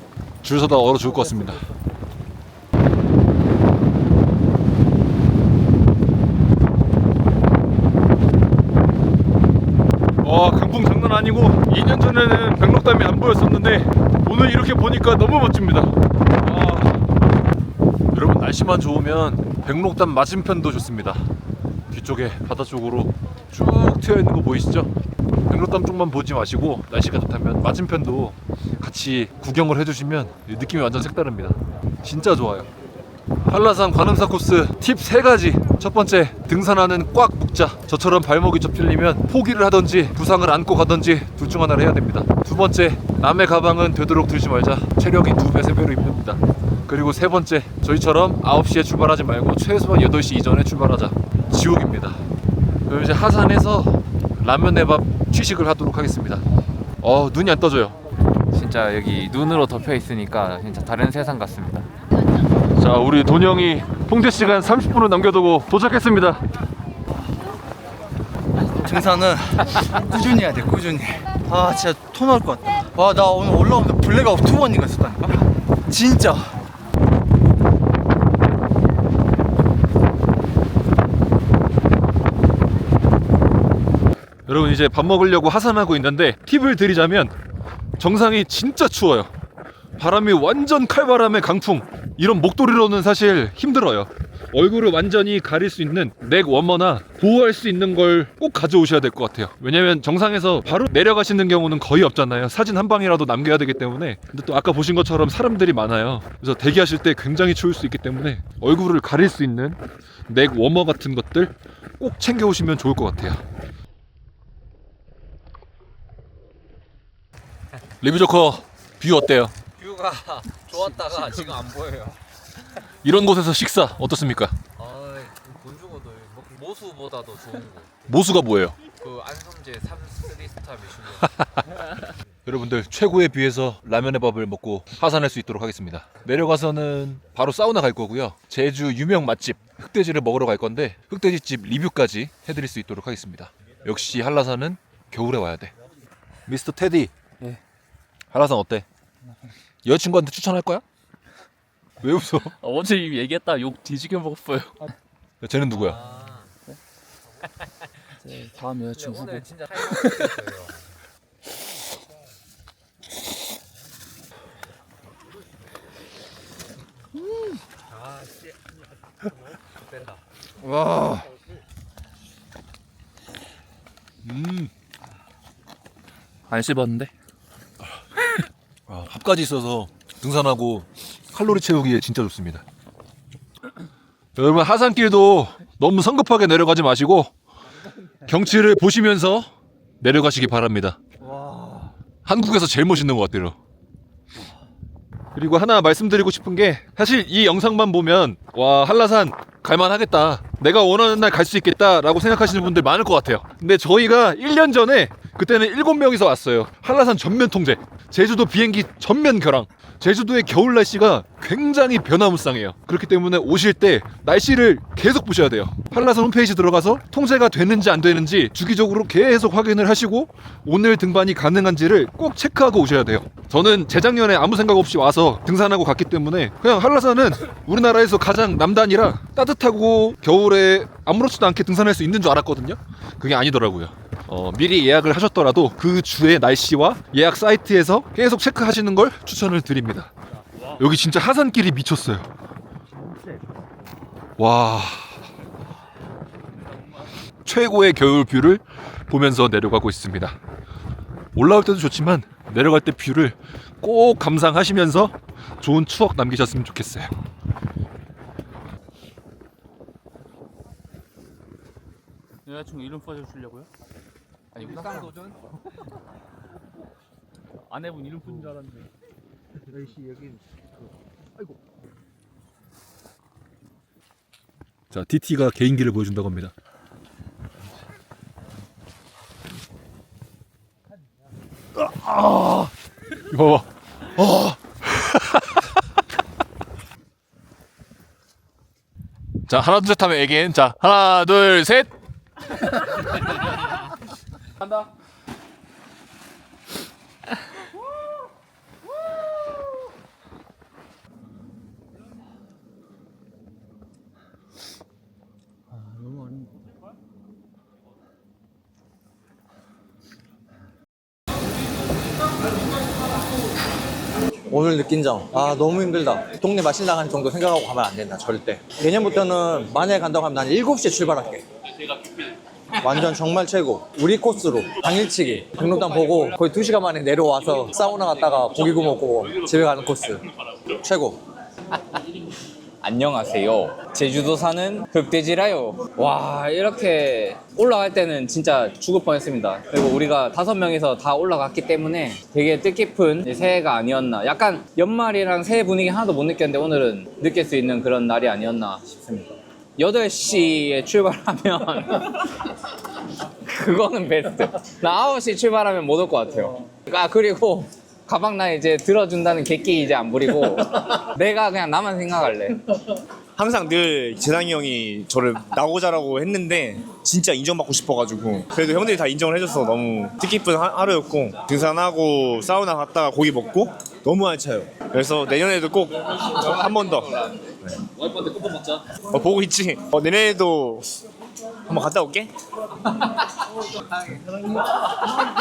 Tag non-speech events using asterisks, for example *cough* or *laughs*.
줄 서다 얼어 죽을 것 같습니다. 와 강풍 장난 아니고 2년 전에는 백록담이 안 보였었는데 오늘 이렇게 보니까 너무 멋집니다. 와. 여러분 날씨만 좋으면 백록담 맞은편도 좋습니다. 뒤쪽에 바다 쪽으로 쭉 트여 있는 거 보이시죠? 백록담 쪽만 보지 마시고 날씨가 좋다면 맞은편도 같이 구경을 해주시면 느낌이 완전 색다릅니다. 진짜 좋아요. 한라산 관음사 코스 팁세 가지. 첫 번째, 등산하는 꽉 묶자. 저처럼 발목이 접질리면 포기를 하던지 부상을 안고 가던지 둘 중 하나를 해야 됩니다. 두 번째, 남의 가방은 되도록 들지 말자. 체력이 두 배, 세 배로 힘듭니다. 그리고 세 번째, 저희처럼 9시에 출발하지 말고 최소한 8시 이전에 출발하자. 지옥입니다. 그럼 이제 하산해서 라면에 밥 취식을 하도록 하겠습니다. 어, 눈이 안 떠져요. 진짜 여기 눈으로 덮여 있으니까 진짜 다른 세상 같습니다. 자, 우리 돈영이 통제 시간 30분을 남겨두고 도착했습니다. 등산은 꾸준히 해야 돼 꾸준히 아 진짜 토 나올 것 같다 와 나 오늘 올라오면서 블랙아웃 두 번인가 했었다니까 진짜 여러분 이제 밥 먹으려고 하산하고 있는데 팁을 드리자면 정상이 진짜 추워요. 바람이 완전 칼바람의 강풍. 이런 목도리로는 사실 힘들어요. 얼굴을 완전히 가릴 수 있는 넥 워머나 보호할 수 있는 걸 꼭 가져오셔야 될 것 같아요. 왜냐면 정상에서 바로 내려가시는 경우는 거의 없잖아요. 사진 한 방이라도 남겨야 되기 때문에. 근데 또 아까 보신 것처럼 사람들이 많아요. 그래서 대기하실 때 굉장히 추울 수 있기 때문에 얼굴을 가릴 수 있는 넥 워머 같은 것들 꼭 챙겨 오시면 좋을 것 같아요. 리뷰 조커 뷰 어때요? 뷰가 좋았다가 지금 안 보여요. 이런 곳에서 식사 어떻습니까? 아, 돈 주고도 뭐, 모수보다도 좋은 거. 모수가 뭐예요? 그 안성재 3스리스타 미슐랭. *laughs* 여러분들 최고의 뷰에서 라면의 밥을 먹고 하산할 수 있도록 하겠습니다. 내려가서는 바로 사우나 갈 거고요. 제주 유명 맛집 흑돼지를 먹으러 갈 건데 흑돼지집 리뷰까지 해드릴 수 있도록 하겠습니다. 역시 한라산은 겨울에 와야 돼. 미스터 테디. 예. 한라산 어때? 여자친구한테 추천할 거야? 왜 웃어? 어제 이미 얘기했다 욕 뒤지게 먹었어요. 쟤는 누구야? *laughs* 네, 다음 여자친구 후보. 와. 음. 안 씹었는데? 아, 밥까지 있어서 등산하고 칼로리 채우기에 진짜 좋습니다. 여러분 하산길도 너무 성급하게 내려가지 마시고 경치를 보시면서 내려가시기 바랍니다. 한국에서 제일 멋있는 것 같아요. 그리고 하나 말씀드리고 싶은 게 사실 이 영상만 보면 와 한라산 갈만하겠다 내가 원하는 날 갈 수 있겠다라고 생각하시는 분들 많을 것 같아요 근데 저희가 1년 전에 그때는 일곱 명이서 왔어요. 한라산 전면 통제, 제주도 비행기 전면 결항. 제주도의 겨울 날씨가 굉장히 변화무쌍해요. 그렇기 때문에 오실 때 날씨를 계속 보셔야 돼요. 한라산 홈페이지 들어가서 통제가 되는지 안 되는지 주기적으로 계속 확인을 하시고 오늘 등반이 가능한지를 꼭 체크하고 오셔야 돼요. 저는 재작년에 아무 생각 없이 와서 등산하고 갔기 때문에 그냥 한라산은 우리나라에서 가장 남단이라 따뜻하고 겨울에 아무렇지도 않게 등산할 수 있는 줄 알았거든요. 그게 아니더라고요. 어, 미리 예약을 하셨더라도 그 주의 날씨와 예약 사이트에서 계속 체크하시는 걸 추천을 드립니다. 여기 진짜 하산길이 미쳤어요. 와. 최고의 겨울 뷰를 보면서 내려가고 있습니다. 올라올 때도 좋지만 내려갈 때 뷰를 꼭 감상하시면서 좋은 추억 남기셨으면 좋겠어요. 여자친구 이름 써주시려고요? 아니구나. 도전. *laughs* 아내분 이름 쓰는 줄 알았는데. 자, DT가 개인기를 보여준다고 합니다. 아, 이거 봐봐. 아. *laughs* 자, 하나 둘 셋 하면 에겐. 자, 하나 둘 셋. 오늘 느낀 점. 아, 너무 힘들다. 동네 마실랑 하는 정도 생각하고 가면 안 된다, 절대. 내년부터는 만약에 간다고 하면 난 7시에 출발할게. 완전 정말 최고. 우리 코스로 당일치기. 등록당 보고 거의 2시간 만에 내려와서 사우나 갔다가 고기구 먹고 집에 가는 코스. 최고. 안녕하세요. 제주도 사는 흑돼지라요. 와 이렇게 올라갈 때는 진짜 죽을 뻔했습니다. 그리고 우리가 다섯 명이서 다 올라갔기 때문에 되게 뜻깊은 새해가 아니었나. 약간 연말이랑 새해 분위기 하나도 못 느꼈는데 오늘은 느낄 수 있는 그런 날이 아니었나 싶습니다. 8시에 출발하면 *laughs* 그거는 베스트. 나 9시 출발하면 못 올 것 같아요. 아 그리고 가방 나 이제 들어준다는 객기 이제 안 부리고 내가 그냥 나만 생각할래. 항상 늘 재상이 형이 저를 나고자라고 했는데 진짜 인정받고 싶어가지고 그래도 형들이 다 인정을 해줘서 너무 뜻깊은 하- 하루였고 등산하고 사우나 갔다가 고기 먹고 너무 알차요 그래서 내년에도 꼭 한 번 더 와이프한테 꼭 먹자 어, 보고 있지 어, 내년에도 한번 갔다 올게